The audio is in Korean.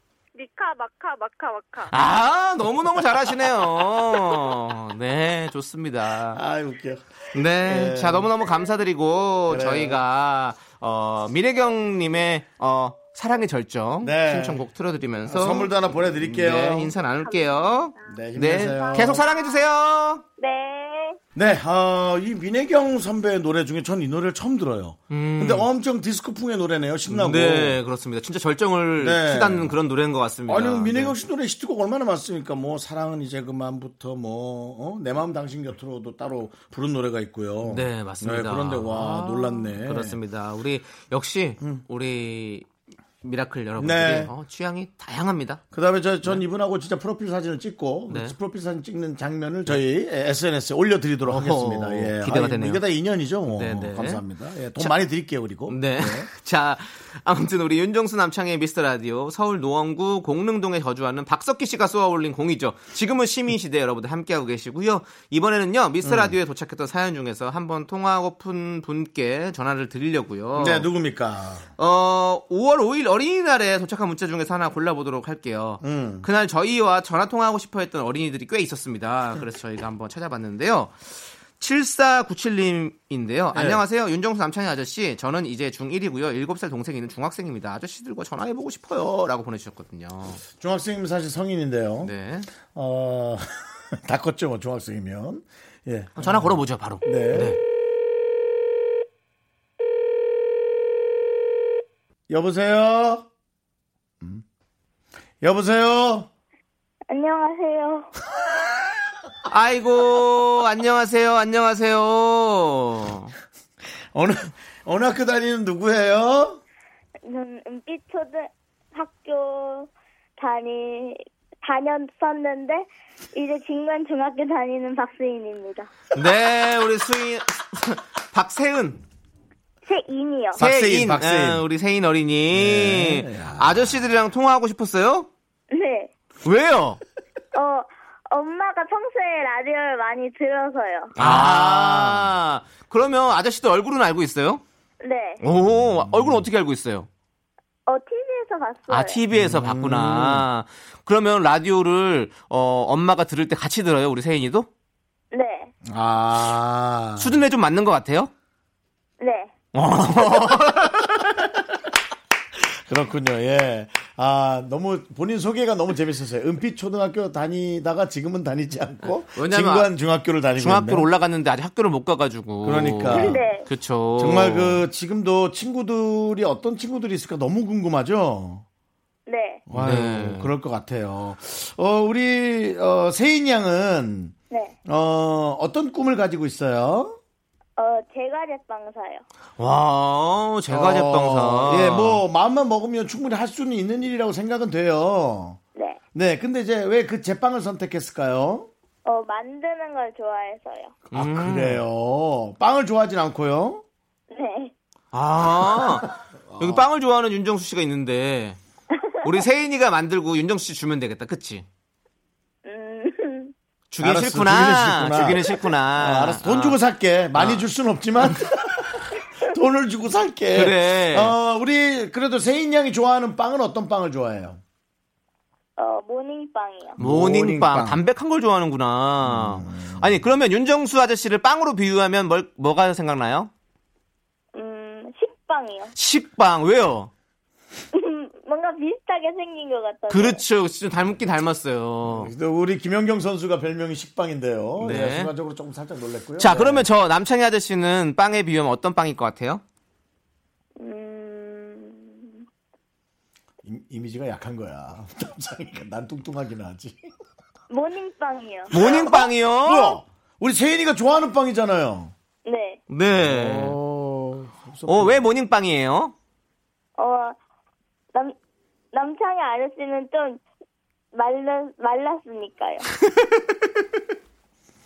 미카마카 마카마카. 아, 너무너무 잘하시네요. 네, 좋습니다. 아, 웃겨. 네. 예. 자, 너무너무 감사드리고, 그래요. 저희가, 어, 민혜경님의, 어, 사랑의 절정. 네. 신청곡 틀어드리면서. 아, 선물도 하나 보내드릴게요. 네, 인사 나눌게요. 네, 힘내세요. 계속 사랑해주세요. 네. 네, 어, 이 민혜경 선배의 노래 중에 전 이 노래를 처음 들어요. 근데 엄청 디스코풍의 노래네요. 신나고. 네, 그렇습니다. 진짜 절정을 네. 치닫는 그런 노래인 것 같습니다. 아니 민혜경 네. 씨 노래 히트곡 얼마나 많습니까? 뭐 사랑은 이제 그만부터 뭐내 마음 당신 곁으로도 따로 부른 노래가 있고요. 네, 맞습니다. 그런데 와 아, 놀랐네. 그렇습니다. 우리, 역시, 우리, 미라클 여러분들이 음. 네. 어, 취향이 다양합니다. 그다음에 저 전 이분하고 진짜 프로필 사진을 찍고 네. 그 프로필 사진 찍는 장면을 저희 SNS에 올려드리도록 하겠습니다. 예. 기대가 아, 되네요. 이게 다 인연이죠. 뭐. 네, 네. 감사합니다. 예, 돈 자, 많이 드릴게요 그리고. 네. 자, 아무튼 우리 윤정수 남창의 미스터 라디오 서울 노원구 공릉동에 거주하는 박석기 씨가 쏘아올린 공이죠. 지금은 시민 시대 여러분들 함께하고 계시고요. 이번에는요 음. 미스터 라디오에 도착했던 사연 중에서 한번 통화하고픈 분께 전화를 드리려고요. 네, 누굽니까? 어, 5월 5일 어린이날에 도착한 문자 중에서 하나 골라보도록 할게요. 음. 그날 저희와 전화 통화하고 싶어 했던 어린이들이 꽤 있었습니다. 그래서 저희가 한번 찾아봤는데요. 7497님인데요. 네. 안녕하세요. 윤정수 남창희 아저씨. 저는 이제 중1이고요. 7살 동생이 있는 중학생입니다. 아저씨들과 전화해보고 싶어요. 라고 보내주셨거든요. 중학생이면 사실 성인인데요. 네. 어, 다 컸죠, 뭐, 중학생이면. 예. 전화 걸어보죠, 바로. 네. 여보세요? 음. 여보세요? 안녕하세요. 아이고, 안녕하세요. 안녕하세요. 어느, 어느 학교 다니는 누구예요? 저는 음, 은빛초등학교 다니 다녔었는데 이제 직면 중학교 다니는 박수인입니다. 네, 우리 수인, 박세은. 세인이요. 박세인, 박세인. 아, 우리 세인 어린이. 아저씨들이랑 통화하고 싶었어요? 네. 왜요? 어 엄마가 평소에 라디오를 많이 들어서요. 아, 그러면 아저씨도 얼굴은 알고 있어요? 네. 오, 얼굴은 어떻게 알고 있어요? 어 TV에서 봤어요. 음. 아, TV에서 봤구나. 그러면 라디오를, 어, 엄마가 들을 때 같이 들어요, 우리 세인이도? 네. 아. 수준에 좀 맞는 것 같아요? 네. 그렇군요, 예. 아, 너무, 본인 소개가 너무 재밌었어요. 은빛 초등학교 다니다가 지금은 다니지 않고, 왜냐면 아, 진관 중학교를 다니고 중학교로 있네요. 올라갔는데 아직 학교를 못 가가지고. 그러니까. 네. 그쵸. 정말 그, 지금도 친구들이 어떤 친구들이 있을까 너무 궁금하죠? 네. 와요, 그럴 것 같아요. 어, 우리, 어, 세인 양은, 네. 어, 어떤 꿈을 가지고 있어요? 어 제가 제빵사요. 와, 제과 어, 제빵사. 예, 뭐, 마음만 먹으면 충분히 할 수는 있는 일이라고 생각은 돼요. 네. 네, 근데 이제 왜 그 제빵을 선택했을까요? 어 만드는 음. 걸 좋아해서요. 아, 그래요. 빵을 좋아하진 않고요. 네. 아, 여기 빵을 좋아하는 윤정수 씨가 있는데, 우리 세인이가 만들고 윤정수 씨 주면 되겠다. 그치? 음. 주긴 알았어, 싫구나. 주기는 싫구나. 주기는 싫구나. 아, 알았어. 돈 주고 살게. 많이 아. 줄 순 없지만 돈을 주고 살게. 그래. 어, 우리 그래도 세인 양이 좋아하는 빵은 어떤 빵을 좋아해요? 어, 모닝빵이요. 모닝빵. 담백한 걸 좋아하는구나. 아니, 그러면 윤정수 아저씨를 빵으로 비유하면 뭘, 뭐가 생각나요? 음, 식빵이요. 식빵. 왜요? 뭔가 비슷하게 생긴 것 같아요. 그렇죠. 진짜 닮긴 닮았어요. 우리 김연경 선수가 별명이 식빵인데요. 네. 네, 순간적으로 조금 살짝 놀랐고요. 자, 네. 그러면 저 남창희 아저씨는 빵에 비유하면 어떤 빵일 것 같아요? 음, 네. 이- 이미지가 약한 거야. 남자니까 난 뚱뚱하긴 하지. 모닝빵이요. 모닝빵이요? 뭐야? 어? 우리 세인이가 좋아하는 빵이잖아요. 네. 네. 어, 왜 모닝빵이에요? 어, 남, 남창희 아저씨는 좀 말라, 말랐으니까요.